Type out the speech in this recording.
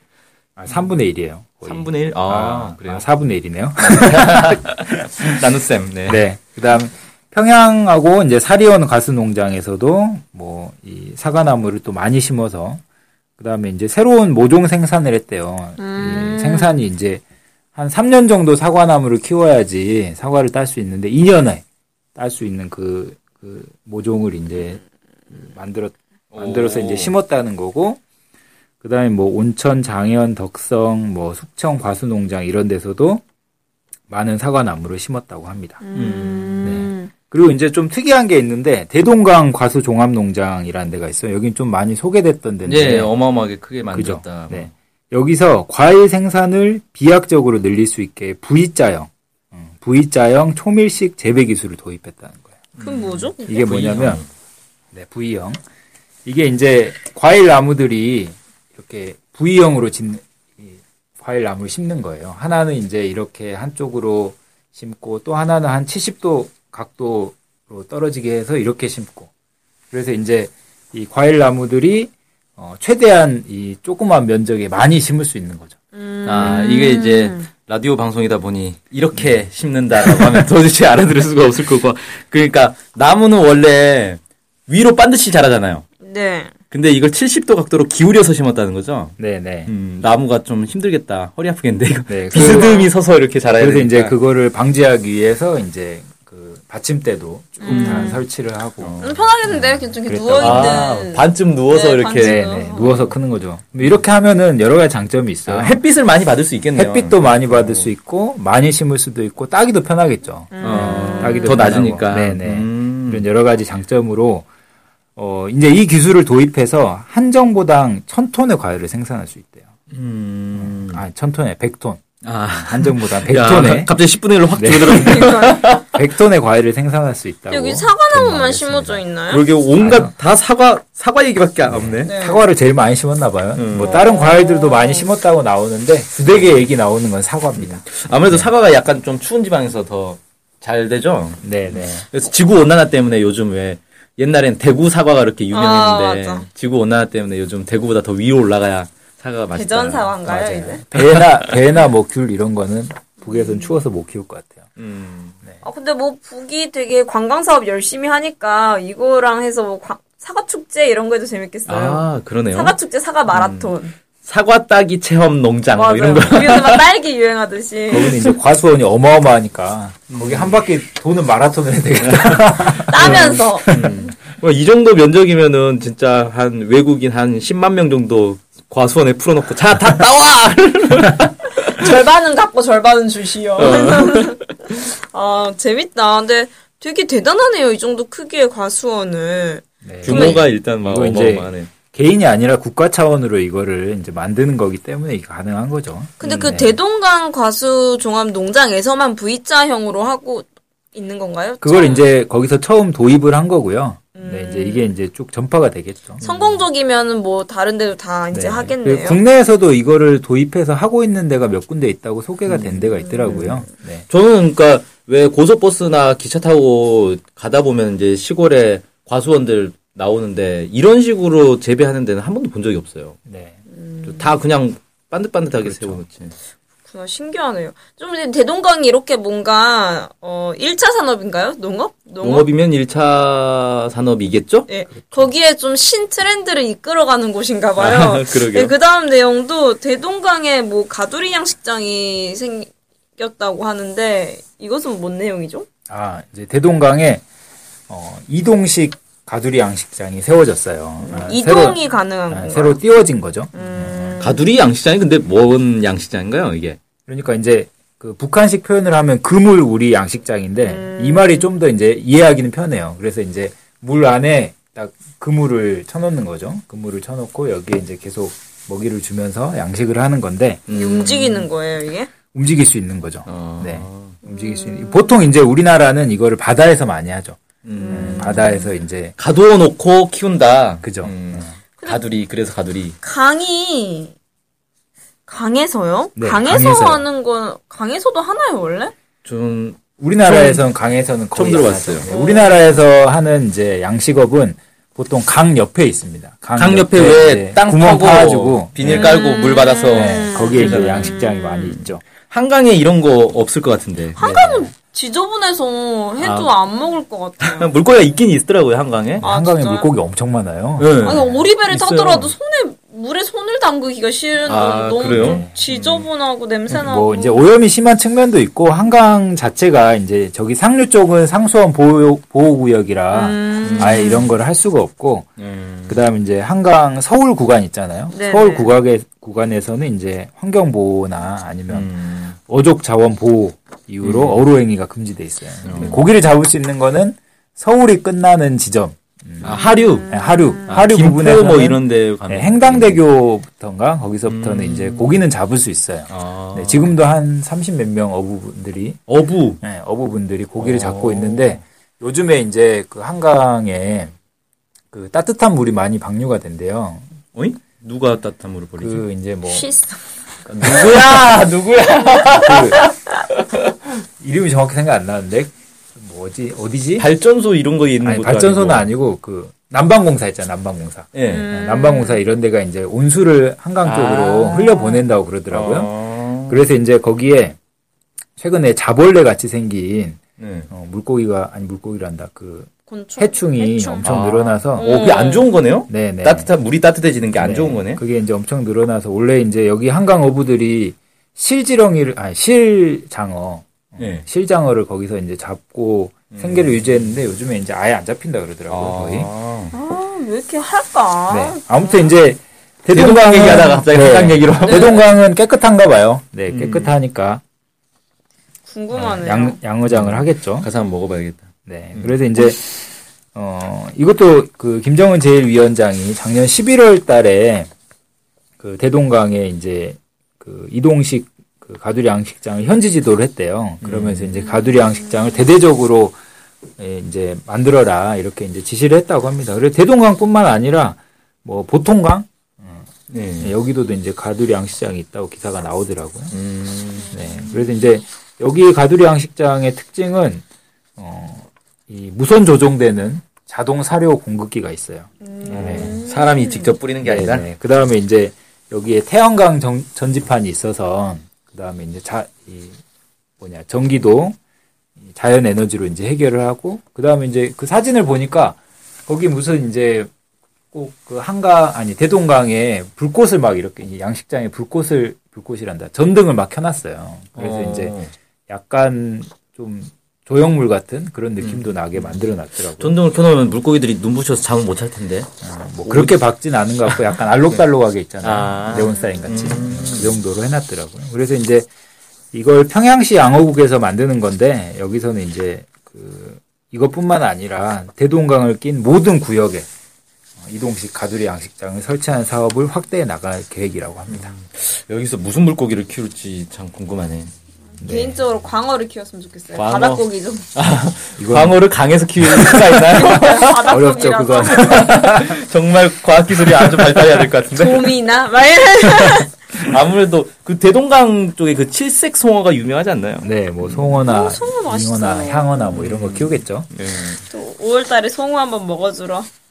아, 3분의 1이에요. 3분의 1? 아, 그래요. 4분의 1이네요. 나눗셈, 네. 네. 그다음 평양하고 이제 사리원 가수 농장에서도 뭐 이 사과나무를 또 많이 심어서 그다음에 이제 새로운 모종 생산을 했대요. 이 생산이 이제 한 3년 정도 사과나무를 키워야지 사과를 딸 수 있는데 2년에 딸 수 있는 그, 그 모종을 이제 만들었 만들어서 오. 이제 심었다는 거고 그다음에 뭐 온천, 장현, 덕성, 뭐 숙청 과수 농장 이런 데서도 많은 사과나무를 심었다고 합니다. 음. 네. 그리고 이제 좀 특이한 게 있는데 대동강 과수 종합 농장이라는 데가 있어요. 여긴 좀 많이 소개됐던 데인데. 예, 어마어마하게 크게 그죠? 만들었다. 네. 여기서 과일 생산을 비약적으로 늘릴 수 있게 V자형, 음, V자형 초밀식 재배 기술을 도입했다는 거예요. 그럼 뭐죠? 이게 뭐냐면 네, V형. 이게 이제 과일 나무들이 이렇게 V형으로 짓는 이 과일 나무를 심는 거예요. 하나는 이제 이렇게 한쪽으로 심고 또 하나는 한 70도 각도로 떨어지게 해서 이렇게 심고. 그래서 이제 이 과일 나무들이 어, 최대한 이 조그만 면적에 많이 심을 수 있는 거죠. 아, 음. 이게 이제 라디오 방송이다 보니 이렇게 심는다라고 하면 도저히 알아들을 수가 없을 거고. 그러니까 나무는 원래 위로 반드시 자라잖아요. 네. 근데 이걸 70도 각도로 기울여서 심었다는 거죠. 네, 네. 음, 나무가 좀 힘들겠다. 허리 아프겠는데 이거. 네, 그- 비스듬히 서서 이렇게 자라야 그래서 되니까. 이제 그거를 방지하기 위해서 이제 그 받침대도 조금 다 설치를 하고 어. 음, 편하겠는데요? 그냥 좀 이렇게 그랬다고. 아, 누워있는. 반쯤 누워서 네, 이렇게 반쯤. 네, 네. 누워서 크는 거죠. 이렇게 하면은 여러 가지 장점이 있어요. 아, 햇빛을 많이 받을 수 있겠네요. 어. 햇빛도 많이 받을 수 있고 많이 심을 수도 있고 따기도 편하겠죠. 음. 어, 따기도 더 편하고. 낮으니까. 네네. 음. 이런 여러 가지 장점으로 어 이제 이 기술을 도입해서 한정보당 천 톤의 과일을 생산할 수 있대요. 음. 아천 톤에 백 톤. 아, 한정보당 백 야, 톤에 갑자기 10분의 1로 확 네. 줄어들었네. 백 톤의 과일을 생산할 수 있다고. 여기 사과나무만 전망했습니다. 심어져 있나요? 그러게 온갖 다 사과 사과 얘기밖에 안 없네. 사과를 제일 많이 심었나 봐요. 음. 뭐 다른 과일들도 많이 심었다고 나오는데 두대 개 얘기 나오는 건 사과입니다. 네. 아무래도 사과가 약간 좀 추운 지방에서 더 잘 되죠. 네네. 그래서 지구 온난화 때문에 요즘 왜 옛날엔 대구 사과가 이렇게 유명했는데 아, 맞아. 지구 온난화 때문에 요즘 대구보다 더 위로 올라가야 사과가 맛있다. 대전 사과인가요, 이제? 배나 배나 뭐 귤 이런 거는 북에선 추워서 못 키울 것 같아요. 음. 아, 근데 뭐, 북이 되게 관광사업 열심히 하니까, 이거랑 해서 뭐, 관- 사과축제 이런 거 해도 재밌겠어요. 아 그러네요. 사과... 사과축제, 사과 마라톤. 따기 체험 농장 뭐 맞아요. 이런 거. 우리는 막 딸기 유행하듯이. 거기는 이제 과수원이 어마어마하니까 거기 한 바퀴 도는 마라톤을 해야 되겠다. 따면서. 뭐이 정도 면적이면은 진짜 한 외국인 한 10만 명 정도 과수원에 풀어놓고 자 다 따와. 절반은 갖고 절반은 주시오. 아, 재밌다. 근데 되게 대단하네요. 이 정도 크기의 과수원을. 네. 규모가 일단 막 이거 이제 어마어마하네. 개인이 아니라 국가 차원으로 이거를 이제 만드는 거기 때문에 이게 가능한 거죠. 근데 그 네. 대동강 과수 종합 농장에서만 V자형으로 하고 있는 건가요? 그걸 이제 거기서 처음 도입을 한 거고요. 네, 이제 이게 이제 쭉 전파가 되겠죠. 성공적이면은 뭐 다른 데도 다 이제 네. 하겠네요. 그리고 국내에서도 이거를 도입해서 하고 있는 데가 몇 군데 있다고 소개가 된 데가 있더라고요. 네. 저는 그러니까 왜 고속버스나 기차 타고 가다 보면 이제 시골에 과수원들 나오는데 이런 식으로 재배하는 데는 한 번도 본 적이 없어요. 네. 음. 다 그냥 반듯반듯하게 그렇죠. 세워놓지. 그렇구나. 신기하네요. 좀 이제 대동강이 이렇게 뭔가 어 1차 산업인가요? 농업? 농업? 농업이면 1차 산업이겠죠? 예. 거기에 좀 신 트렌드를 이끌어가는 곳인가 아, 봐요. 그러게요. 그 다음 내용도 대동강에 뭐 가두리 양식장이 생겼다고 하는데 이것은 뭔 내용이죠? 아, 이제 대동강에 어, 이동식 가두리 양식장이 세워졌어요. 아, 이동이 가능한 새로, 아, 건가요? 음. 새로 띄워진 거죠. 네. 가두리 양식장이 근데 뭔 양식장인가요, 이게? 그러니까 이제 그 북한식 표현을 하면 그물 우리 양식장인데 음. 이 말이 좀 더 이제 이해하기는 편해요. 그래서 이제 물 안에 딱 그물을 쳐놓는 거죠. 그물을 쳐놓고 여기에 이제 계속 먹이를 주면서 양식을 하는 건데 음. 이게 움직이는 거예요 이게? 움직일 수 있는 거죠. 어. 네. 움직일 수 있는. 보통 이제 우리나라는 이거를 바다에서 많이 하죠. 네, 바다에서 이제 가둬놓고 키운다. 그죠. 음. 가두리, 그래서 가두리. 강이 강에서요? 네, 강에서 강에서요. 하는 건 강에서도 하나요 원래? 좀, 우리나라에서는 강에서는 거의 처음 안 들어봤어요. 하죠. 네, 우리나라에서 하는 이제 양식업은 보통 강 옆에 있습니다. 강 옆에 이제 왜 땅 구멍 파가지고 파고, 비닐 음. 음. 깔고 물 받아서. 네, 거기에 이제 양식장이 많이 있죠. 한강에 이런 거 없을 것 같은데. 한강은 지저분해서 해도 안 먹을 것 같아요. 그냥 물고기가 있긴 있더라고요, 한강에. 아, 뭐 한강에 진짜요? 물고기 엄청 많아요. 네. 아니 오리배를 있어요. 타더라도 손에 물에 손을 담그기가 싫은 아, 너무 그래요? 지저분하고 냄새나고 뭐 이제 오염이 심한 측면도 있고 한강 자체가 이제 저기 상류 쪽은 상수원 보호 보호 구역이라 음. 아예 이런 걸 할 수가 없고 예. 그다음에 이제 한강 서울 구간 있잖아요. 네네. 서울 구간에 구간에서는 이제 환경 보호나 아니면 음. 어족 자원 보호 이후로 어로행위가 금지돼 있어요. 근데 고기를 잡을 수 있는 거는 서울이 끝나는 지점 아, 하류. 네, 하류 아, 하류 김포 부분에서 뭐 이런 데 가면. 네, 행당대교부터인가 거기서부터는 이제 고기는 잡을 수 있어요. 아. 네, 지금도 한 30 몇 명 어부분들이 어부. 네, 어부분들이 고기를 잡고 있는데 요즘에 이제 그 한강에 그 따뜻한 물이 많이 방류가 된대요. 어이? 누가 따뜻한 물을 버리지? 그 이제 뭐 그러니까 실수. 누구야 누구야 그 이름이 정확히 생각 안 나는데 뭐지 어디지? 발전소 이런 거 있는 아니, 것도 발전소는 아니고. 아니고 그 난방공사 있잖아 난방공사. 예. 네, 난방공사 이런 데가 이제 온수를 한강 쪽으로 흘려 보낸다고 그러더라고요. 아. 그래서 이제 거기에 최근에 자벌레 같이 생긴 네. 어, 물고기가 아니 물고기란다 그 곤충. 해충이 해충. 엄청 아. 늘어나서 어, 그게 안 좋은 거네요? 네네 따뜻한 물이 따뜻해지는 게 안 좋은 거네. 그게 이제 엄청 늘어나서 원래 이제 여기 한강 어부들이 실지렁이를 아니 실장어 예. 실장어를 거기서 이제 잡고 생계를 유지했는데 요즘에 이제 아예 안 잡힌다 그러더라고요 거의 음. 아. 아, 왜 이렇게 할까? 네 아무튼 이제 대동강 대동강은- 얘기하다가 갑자기 네. 한강 얘기로. 대동강은 깨끗한가 봐요 네 깨끗하니까 궁금하네요. 아, 양, 양어장을 하겠죠 가서 한번 먹어봐야겠다. 네. 그래서 이제 어 이것도 그 김정은 제1위원장이 작년 11월 달에 그 대동강에 이제 그 이동식 그 가두리 양식장을 현지 지도를 했대요. 그러면서 이제 가두리 양식장을 대대적으로 예, 이제 만들어라 이렇게 이제 지시를 했다고 합니다. 그래서 대동강뿐만 아니라 뭐 보통강 네. 예, 여기도도 이제 가두리 양식장이 있다고 기사가 나오더라고요. 음. 네. 그래서 이제 여기 가두리 양식장의 특징은 어, 이 무선 조종되는 자동 사료 공급기가 있어요. 네. 사람이 직접 뿌리는 게 아니라. 그 다음에 이제 여기에 태양광 전, 전지판이 있어서 그 다음에 이제 자, 이 뭐냐 전기도 이 자연 에너지로 이제 해결을 하고 그 다음에 이제 그 사진을 보니까 거기 무슨 이제 꼭 그 한강 아니 대동강에 불꽃을 막 이렇게 이 양식장에 불꽃을 불꽃이란다 전등을 막 켜놨어요. 그래서 어. 이제 약간 좀 조형물 같은 그런 느낌도 나게 만들어 놨더라고요. 전등을 켜놓으면 물고기들이 눈부셔서 잠을 못 잘 텐데. 뭐 그렇게 박진 않은 것 같고 약간 알록달록하게 있잖아요. 아. 음. 네온사인 같이. 그 정도로 해놨더라고요. 그래서 이제 이걸 평양시 양어국에서 만드는 건데 여기서는 이제 그 이것뿐만 아니라 대동강을 낀 모든 구역에 어, 이동식 가두리 양식장을 설치한 사업을 확대해 나갈 계획이라고 합니다. 여기서 무슨 물고기를 키울지 참 궁금하네. 개인적으로 광어를 키웠으면 좋겠어요. 광어. 바닷고기 좀. 이건 광어를 강에서 키울 수가 있나요? 바닷고기랑 어렵죠, 그건. 정말 과학기술이 아주 발달해야 될 것 같은데. 도미나 막 이런. 아무래도 그 대동강 쪽에 그 칠색 송어가 유명하지 않나요? 네, 뭐 송어나 송어 맛있어. 잉어나 향어나 뭐 이런 거 키우겠죠. 예. 또 5월달에 송어 한번 먹어주러